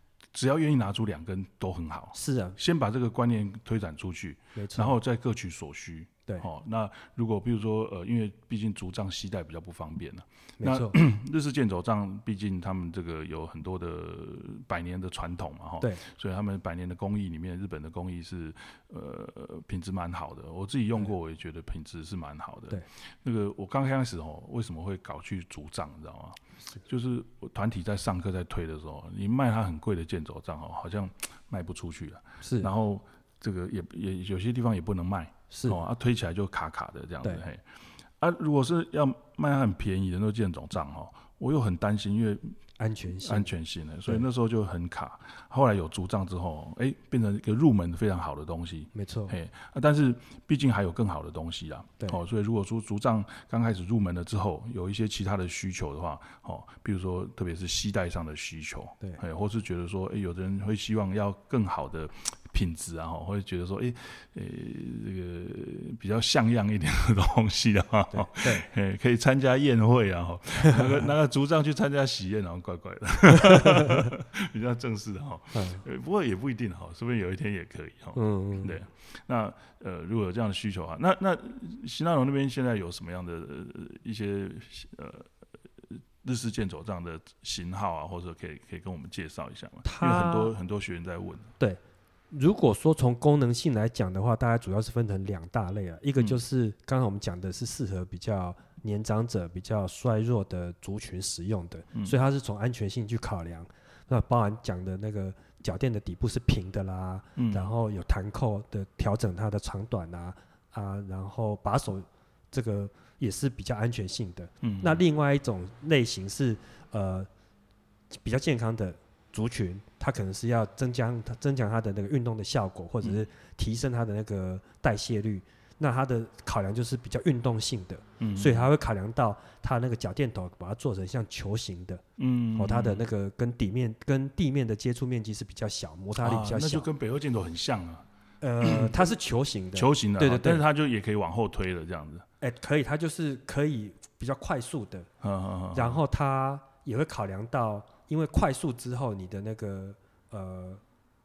只要愿意拿出两根都很好。是啊，先把这个观念推展出去，没错。然后再各取所需。对哦，那如果比如说呃，因为毕竟竹杖携带比较不方便了、没那错，日式健走杖毕竟他们这个有很多的百年的传统嘛，哈，对，所以他们百年的工艺里面，日本的工艺是呃品质蛮好的，我自己用过，我也觉得品质是蛮好的。对，那个我刚开始哦，为什么会搞去竹杖，你知道吗？就是我团体在上课在推的时候，你卖它很贵的健走杖哦，好像卖不出去了，啊是然后这个也也有些地方也不能卖。是哦，啊，推起来就卡卡的这样子对。嘿，啊，如果是要卖它很便宜的那健总账哦，我又很担心，因为安全性。安全性呢，所以对那时候就很卡。后来有竹账之后，哎、变成一个入门非常好的东西。没错，嘿，啊，但是毕竟还有更好的东西啦。对哦，所以如果说竹杖刚开始入门了之后，有一些其他的需求的话，哦，比如说特别是膝带上的需求，对哎，或是觉得说，哎，有的人会希望要更好的品质啊，哦，会觉得说，哎，呃，这个比较像样一点的东西啊，对对，哎，可以参加宴会啊，哦那个那个竹杖去参加喜宴，然后怪怪的， 比较正式的哈，嗯呃不过也不一定哈，说不定有一天也可以哦哈，嗯，嗯对，那呃，如果有这样的需求啊，那那新纳龙那边现在有什么样的、呃、一些呃日式剑走杖的型号啊，或者可以可以跟我们介绍一下吗？因为很多很多学员在问，如果说从功能性来讲的话，大概主要是分成两大类啊，一个嗯就是刚才我们讲的是适合比较年长者、比较衰弱的族群使用的，嗯所以它是从安全性去考量。那包含讲的那个脚垫的底部是平的啦，嗯然后有弹扣的调整它的长短啊啊，然后把手这个也是比较安全性的。嗯那另外一种类型是呃比较健康的族群，他可能是要增加他增强他的那个运动的效果，或者嗯是提升他的那个代谢率。那他的考量就是比较运动性的，嗯所以他会考量到他那个脚垫头把它做成像球形的，嗯哦，它的那个跟底面跟地面的接触面积是比较小，摩擦力啊比较那小就。跟北欧箭头很像啊，呃，它是球形的，球形的啊，对对对但是它就也可以往后推了这样子，哎，可以，它就是可以比较快速的，嗯嗯嗯然后它也会考量到，因为快速之后你的那个呃